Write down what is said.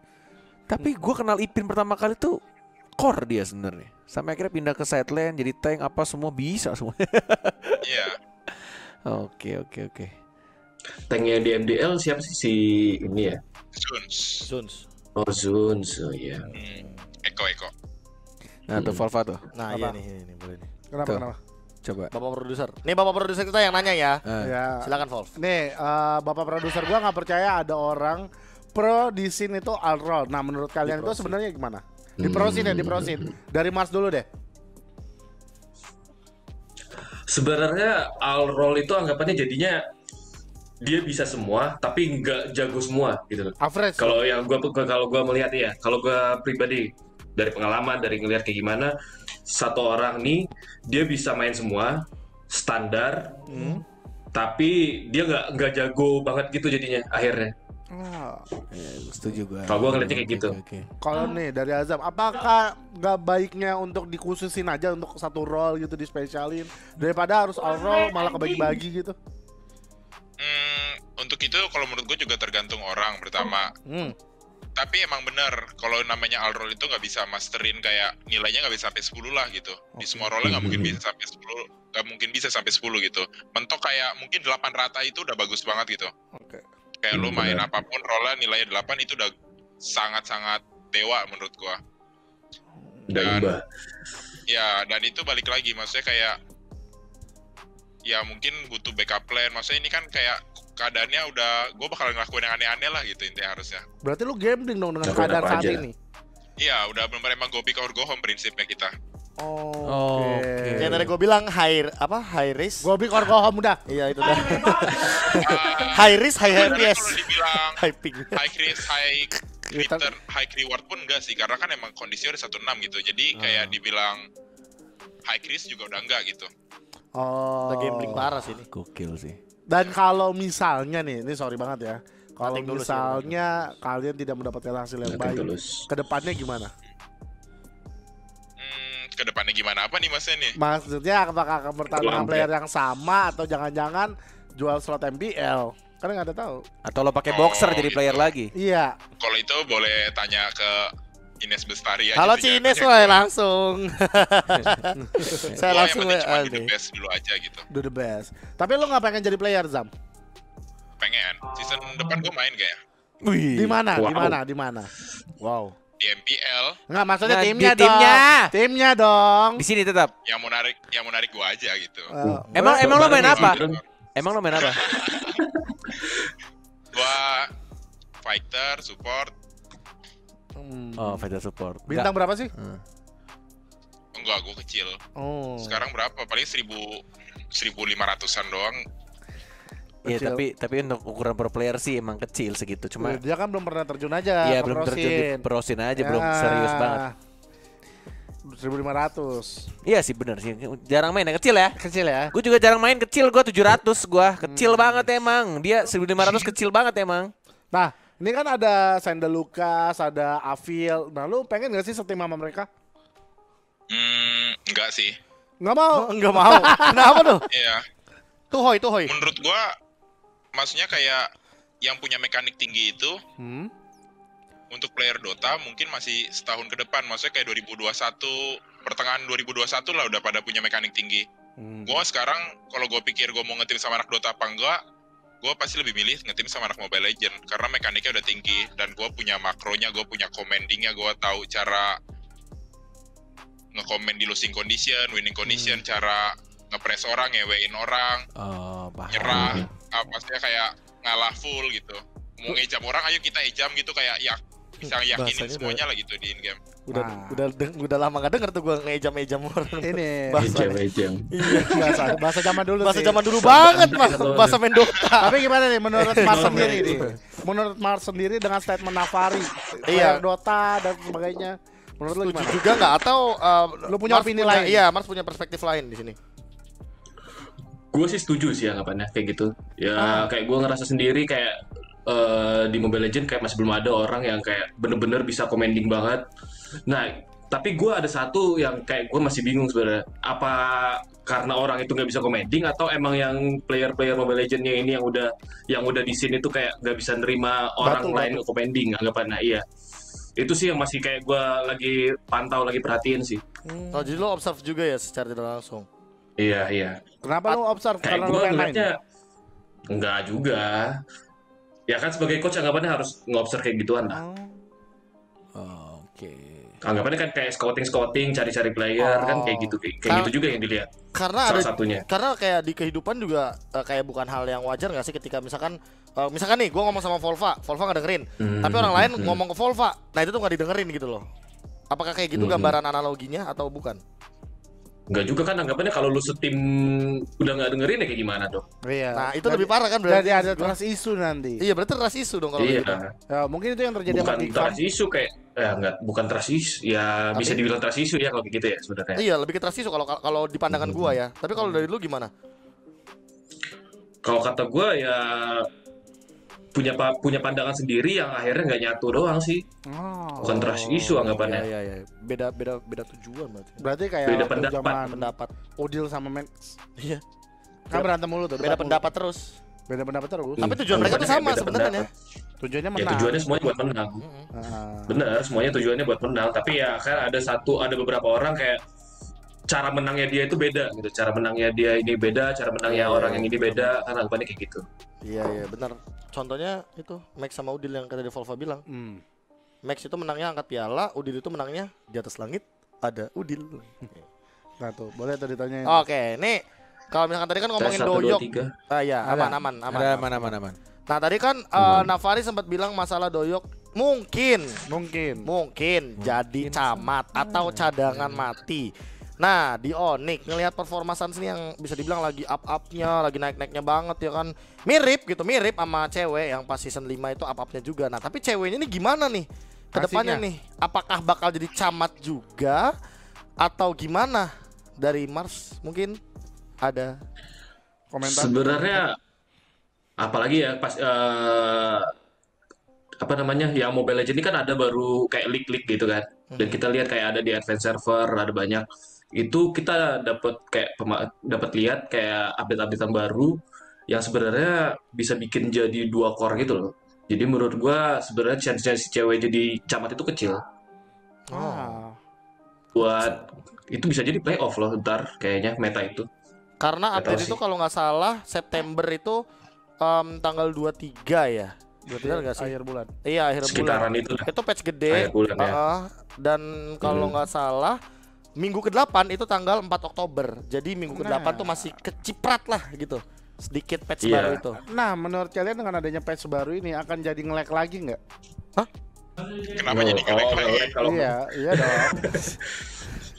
Tapi gua kenal Ipin pertama kali tuh core dia sebenarnya. Sampai akhirnya pindah ke side lane jadi tank apa semua bisa semua. Iya. Oke oke oke. Tanknya di MDL siapa sih si ini ya? Suns. Zuns. Oh Zuns, oh iya. Hmm, Eko Eko. Nah tuh Volva tuh. Nah, Apa? iya nih, ini, ini boleh nih. Kenapa Tuh. kenapa? Coba. Bapak produser. Nih Bapak produser kita yang nanya ya. Ah. Ya. Silakan Wolf. Nih, eh, bapak produser gua nggak percaya ada orang pro di scene itu Alrol. Nah, menurut kalian itu sebenarnya gimana? Di pro scene ya, di pro scene. Dari Mars dulu deh. Sebenarnya all roll itu anggapannya jadinya dia bisa semua tapi nggak jago semua gitu loh. Average. Kalau yang gua kalau gua melihat ya, kalau gua pribadi dari pengalaman dari ngelihat kayak gimana satu orang nih dia bisa main semua standar tapi dia nggak nggak jago banget gitu jadinya akhirnya. Ah, Ya, setuju gua. Kalau gua ngeliatnya kayak gitu. Oke, oke. Kalau nih dari Azam, apakah nggak baiknya untuk dikhususin aja untuk satu role gitu dispesialin daripada harus all role malah kebagi-bagi gitu? Hmm, untuk itu kalau menurut gue juga tergantung orang pertama. Hmm. Tapi emang bener kalau namanya all roll itu nggak bisa masterin kayak nilainya nggak bisa sampai 10 lah gitu. Di semua role nggak mungkin bisa sampai 10, nggak mungkin bisa sampai 10 gitu. Mentok kayak mungkin 8 rata itu udah bagus banget gitu. Oke. Kayak lu Hmm, main bener. apa pun role nilainya 8 itu udah sangat-sangat dewa menurut gua. Dan-. Ya, dan itu balik lagi maksudnya kayak ya mungkin butuh backup plan. Maksudnya ini kan kayak keadaannya udah gue bakal ngelakuin yang aneh-aneh lah gitu intinya harusnya. Berarti lu gambling dong dengan Lakuin keadaan saat aja. ini. Iya, udah benar emang go big or go home prinsipnya kita. Oh, Oke. Oke. Yang tadi gue bilang high apa high risk. Go big or go home udah. Iya itu dah. Ah, high risk high happiness. kalau dibilang High ping. high risk, high Return. return, high reward pun enggak sih, karena kan emang kondisinya udah 16 gitu. Jadi kayak dibilang high risk juga udah enggak gitu. Oh. Udah gambling parah sih ini. Gokil sih. Dan kalau misalnya nih, ini sorry banget ya. Kalau ya, misalnya kalian tidak mendapatkan hasil yang baik, tulus. ke depannya gimana? Hmm, ke depannya gimana apa nih masnya nih? Maksudnya apakah akan bertahan player yang sama atau jangan-jangan jual slot MPL? Kan nggak ada tahu. Atau lo pakai boxer Oh, jadi gitu. player lagi? Iya. Kalau itu boleh tanya ke Ines Bestari aja. Halo jangan Cines ke- langsung. Saya Gua langsung yang penting cuma WA do the best dulu aja gitu. Do the best. Tapi lu nggak pengen jadi player Zam? Pengen. Season depan gue main kayak. Wih. Di mana? Di Wow. mana? Di mana? Wow. di MPL Enggak maksudnya Nah, timnya di dong. timnya. Timnya dong. Di sini tetap. yang mau narik yang mau narik gua aja gitu. Eh, Emang gue- emang lo main apa? gitu. Emang lo main apa? Gua fighter, support. Oh, fighter support. Bintang berapa sih? enggak gua kecil. Oh. Sekarang berapa? Paling 1000 1500-an doang. Iya, tapi tapi untuk ukuran pro player sih emang kecil segitu. Cuma dia kan belum pernah terjun aja. Iya belum terjun di prosin. aja belum Ya. serius banget. 1500. Iya sih bener sih. Jarang main ya kecil ya. Kecil ya. Gue juga jarang main kecil gua 700 gua. Kecil banget emang. Dia 1500 kecil banget emang. Nah, ini kan ada Sandal Lucas, ada Avil. Nah, lu pengen gak sih setim sama mereka? Hmm, enggak sih. Nggak mau. Enggak mau. Kenapa tuh? Iya. Tuh hoy, tuh hoy. Menurut gua maksudnya kayak yang punya mekanik tinggi itu Hmm. untuk player Dota mungkin masih setahun ke depan. Maksudnya kayak 2021 pertengahan 2021 lah udah pada punya mekanik tinggi. Hmm. Gua sekarang kalau gue pikir gue mau ngetim sama anak Dota apa enggak, gue pasti lebih milih ngetim sama anak Mobile Legend karena mekaniknya udah tinggi dan gue punya makronya, gue punya commandingnya, gue tahu cara nge-comment di losing condition, winning condition, cara nge-press orang, ngewein orang, Oh, nyerah, apa maksudnya kayak ngalah full gitu. Mau ngejam orang, ayo kita ejam gitu kayak ya bisa yakinin Bahasanya semuanya lah gitu di in game. Udah Nah. udah deng- udah lama gak denger tuh gua ngejam-ejam orang. Ini Bahasa- Ejam-ejam. Iya, bahasa bahasa zaman dulu bahasa zaman dulu banget, Mas. Bahasa main Dota. Tapi gimana nih menurut Mars Iya. sendiri nih? Menurut Mars sendiri dengan statement Navari, Iya. Dota dan sebagainya. Menurut lu gimana? juga nggak atau uh, Lu punya Mars opini lain? Iya, Mars punya perspektif lain di sini. Gue sih setuju sih anggapannya kayak gitu. Ya Ah. kayak gue ngerasa sendiri kayak eh, di Mobile Legend kayak masih belum ada orang yang kayak bener-bener bisa commanding banget. Nah, tapi gue ada satu yang kayak gue masih bingung sebenarnya. Apa karena orang itu nggak bisa commanding atau emang yang player-player Mobile Legends-nya ini yang udah yang udah di sini tuh kayak nggak bisa nerima orang Batu, lain batu. commanding anggapannya iya. Itu sih yang masih kayak gue lagi pantau lagi perhatiin sih. Oh, jadi lo observe juga ya secara tidak langsung. Iya iya. Kenapa lu observe? kayak Karena gue main. ngeliatnya enggak juga ya kan sebagai coach anggapannya harus ngobserv kayak gituan lah Oh, Oke. anggapannya kan kayak scouting scouting cari-cari player kan kayak gitu kayak, kayak gitu juga yang dilihat Karena salah ada satunya karena kayak di kehidupan juga eh, kayak bukan hal yang wajar nggak sih ketika misalkan eh, misalkan nih gue ngomong sama Volva, Volva nggak dengerin, Hmm, tapi orang lain hmm. ngomong ke Volva, nah itu tuh nggak didengerin gitu loh. Apakah kayak gitu Hmm. gambaran analoginya atau bukan? Enggak juga kan anggapannya kalau lu setim udah nggak dengerin ya kayak gimana dong Iya. Nah itu Jadi- lebih parah kan berarti. Jadi ada gua. trust issue nanti. Iya berarti ras isu dong kalau iya gitu. Ya, mungkin itu yang terjadi bukan sama trust issue kayak eh enggak bukan trust issue ya Tapi- bisa dibilang trust issue ya kalau kayak gitu ya sebenarnya Iya lebih ke trust isu kalau kalau di pandangan gua ya. Tapi kalau dari lu gimana? kalau kata gue ya punya punya pandangan sendiri yang akhirnya nggak nyatu doang sih Oh. bukan trust issue anggapannya Iya iya iya. Beda beda beda tujuan berarti. Berarti kayak Beda pendapat, zaman Pendapat. Odil sama Max. Iya. Kan berantem mulu tuh. Beda pendapat terus. Beda pendapat terus. Tapi tujuan mereka tuh sama sebenarnya. Tujuannya ya menang. tujuannya semuanya buat menang. Ah. bener semuanya tujuannya buat menang tapi ya kan ada satu ada beberapa orang kayak cara menangnya dia itu beda gitu cara menangnya dia ini beda cara menangnya Iya, orang iya. yang ini beda kan anggapannya kayak gitu Iya iya benar. Contohnya itu Max sama Udil yang tadi Volva bilang. Hmm. Max itu menangnya angkat piala, Udil itu menangnya di atas langit ada Udil. Nah tuh, boleh tuh ditanyain. Oke, nih kalau misalkan tadi kan ngomongin doyok. Ah ya, aman aman aman. Ada mana mana mana. Nah, tadi kan eh, Aman. Navari sempat bilang masalah doyok mungkin Mungkin. mungkin jadi camat atau cadangan mati. Nah, di Onyx ngelihat performa Suns ini yang bisa dibilang lagi up-upnya, lagi naik-naiknya banget ya kan. Mirip gitu, mirip sama cewek yang pas season 5 itu up-upnya juga. Nah, tapi ceweknya ini gimana nih? Ke depannya nih, apakah bakal jadi camat juga atau gimana? Dari Mars mungkin ada Komentar. sebenarnya apalagi ya pas eh, apa namanya yang Mobile Legends ini kan ada baru kayak leak-leak gitu kan dan kita lihat kayak ada di advance server ada banyak itu kita dapat kayak dapat lihat kayak update-updatean baru yang sebenarnya bisa bikin jadi dua core gitu loh jadi menurut gua sebenarnya chance-chance si cewek jadi camat itu kecil Ah. buat itu bisa jadi playoff loh ntar kayaknya meta itu Karena tahu update itu kalau nggak salah September itu em, tanggal 23 ya. Berarti Benar nggak sih? akhir bulan. Iya akhir bulan. Sekitaran itu dah. Itu patch gede. Akhir bulan, ya. Heeh. dan kalau Hmm. nggak salah minggu ke-8 itu tanggal 4 Oktober. Jadi minggu ke-8 Nah. tuh masih keciprat lah gitu. Sedikit patch Iya. baru itu. Nah, menurut kalian dengan adanya patch baru ini akan jadi nge-lag lagi nggak? Kenapa Oh, jadi oh, nge-lag lagi? kalau Iya, iya dong.